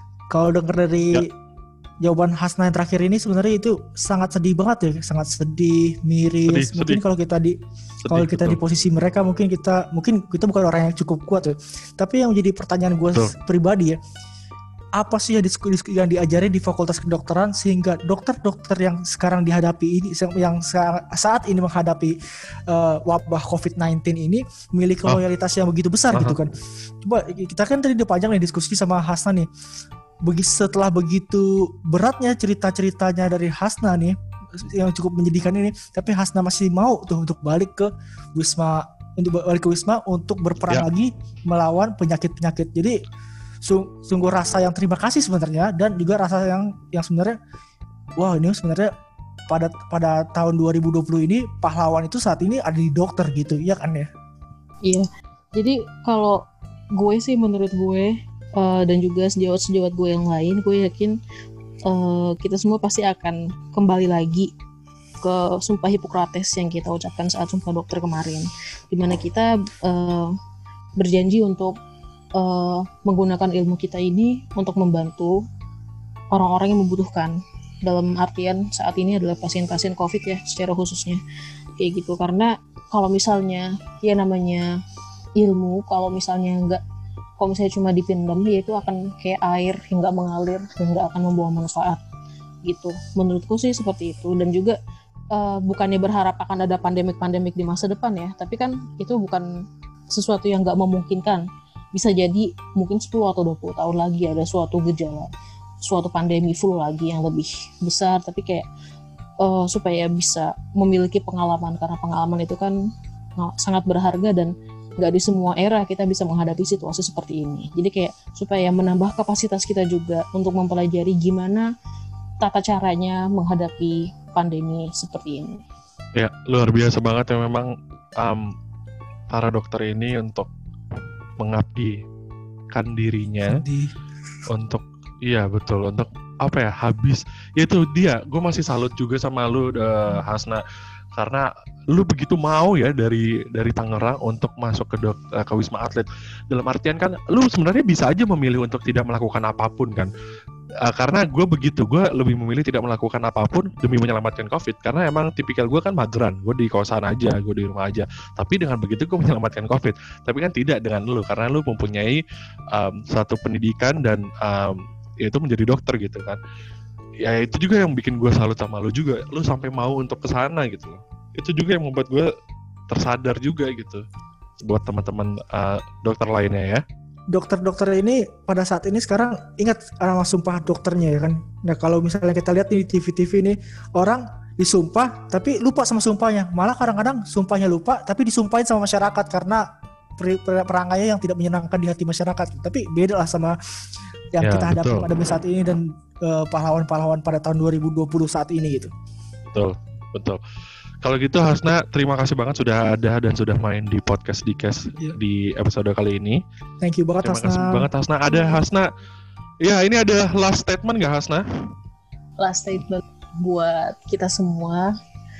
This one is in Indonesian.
Kalau denger dari jawaban Hasna yang terakhir ini sebenarnya itu sangat sedih banget ya, sangat sedih, miris. Sedih, mungkin kalau kita di kalau kita di posisi mereka mungkin kita mungkin kita bukan orang yang cukup kuat ya. Tapi yang menjadi pertanyaan gue Betul. pribadi ya, apa sih yang, yang diajari di Fakultas Kedokteran sehingga dokter-dokter yang sekarang dihadapi ini yang sa- saat ini menghadapi eh, wabah COVID-19 ini memiliki Ah. loyalitas yang begitu besar Aha. gitu kan. Coba kita kan tadi udah panjang nih diskusi sama Hasna nih. Begi, setelah begitu beratnya cerita-ceritanya dari Hasna nih yang cukup menyedihkan ini, tapi Hasna masih mau tuh untuk balik ke Wisma untuk balik ke Wisma untuk berperang Ya. lagi melawan penyakit-penyakit. Jadi sungguh rasa yang terima kasih sebenarnya dan juga rasa yang yang sebenarnya wah ini sebenarnya pada pada tahun 2020 ini pahlawan itu saat ini ada di dokter gitu ya kan ya Iya. Jadi kalau gue sih menurut gue eh, dan juga sejawat-sejawat gue yang lain, gue yakin eh, kita semua pasti akan kembali lagi ke sumpah Hippocrates yang kita ucapkan saat sumpah dokter kemarin, di mana kita eh, berjanji untuk eh, menggunakan ilmu kita ini untuk membantu orang-orang yang membutuhkan. Dalam artian saat ini adalah pasien-pasien COVID ya, secara khususnya kayak gitu. Karena kalau misalnya ya namanya ilmu kalau misalnya nggak kalau misalnya cuma dipendam ya itu akan kayak air yang nggak mengalir dan nggak akan membawa manfaat gitu menurutku sih seperti itu dan juga eh, bukannya berharap akan ada pandemik-pandemik di masa depan ya tapi kan itu bukan sesuatu yang nggak memungkinkan bisa jadi mungkin 10 atau 20 tahun lagi ada suatu gejala suatu pandemi flu lagi yang lebih besar tapi kayak eh, supaya bisa memiliki pengalaman karena pengalaman itu kan sangat berharga dan nggak di semua era kita bisa menghadapi situasi seperti ini. Jadi kayak supaya menambah kapasitas kita juga untuk mempelajari gimana tata caranya menghadapi pandemi seperti ini. Ya, luar biasa banget ya memang um, para dokter ini untuk mengabdikan dirinya di untuk iya betul untuk apa ya habis. Ya itu dia gue masih salut juga sama lu eh, Hasna. Karena lu begitu mau ya dari dari Tangerang untuk masuk ke dok, eh, ke Wisma Atlet. Dalam artian kan lu sebenarnya bisa aja memilih untuk tidak melakukan apa pun kan Eh, karena gue begitu gue lebih memilih tidak melakukan apa pun demi menyelamatkan COVID. Karena emang tipikal gue kan mageran gue di kosan aja gue di rumah aja. Tapi dengan begitu gue menyelamatkan COVID. Tapi kan tidak dengan lu karena lu mempunyai um, satu pendidikan dan um, yaitu menjadi dokter gitu kan. Ya itu juga yang bikin gue salut sama lu juga. Lu sampai mau untuk ke sana gitu itu juga yang membuat gue tersadar juga gitu. Buat teman-teman uh, dokter lainnya ya dokter-dokter ini pada saat ini sekarang ingat nama sumpah dokternya ya kan. Nah kalau misalnya kita lihat di TV-TV ini orang disumpah tapi lupa sama sumpahnya. Malah kadang-kadang sumpahnya lupa tapi disumpahin sama masyarakat karena peri- per- perangainya yang tidak menyenangkan di hati masyarakat. Tapi beda lah sama yang Ya, kita hadapi betul. pada saat ini dan eh, pahlawan-pahlawan pada tahun 2020 saat ini gitu. betul betul kalau gitu Hasna terima kasih banget sudah ada dan sudah main di podcast Dikes Iya. di episode kali ini. Thank you banget terima kasih Hasna. banget Hasna. Ada Hasna. Ya ini ada last statement nggak Hasna? Last statement buat kita semua,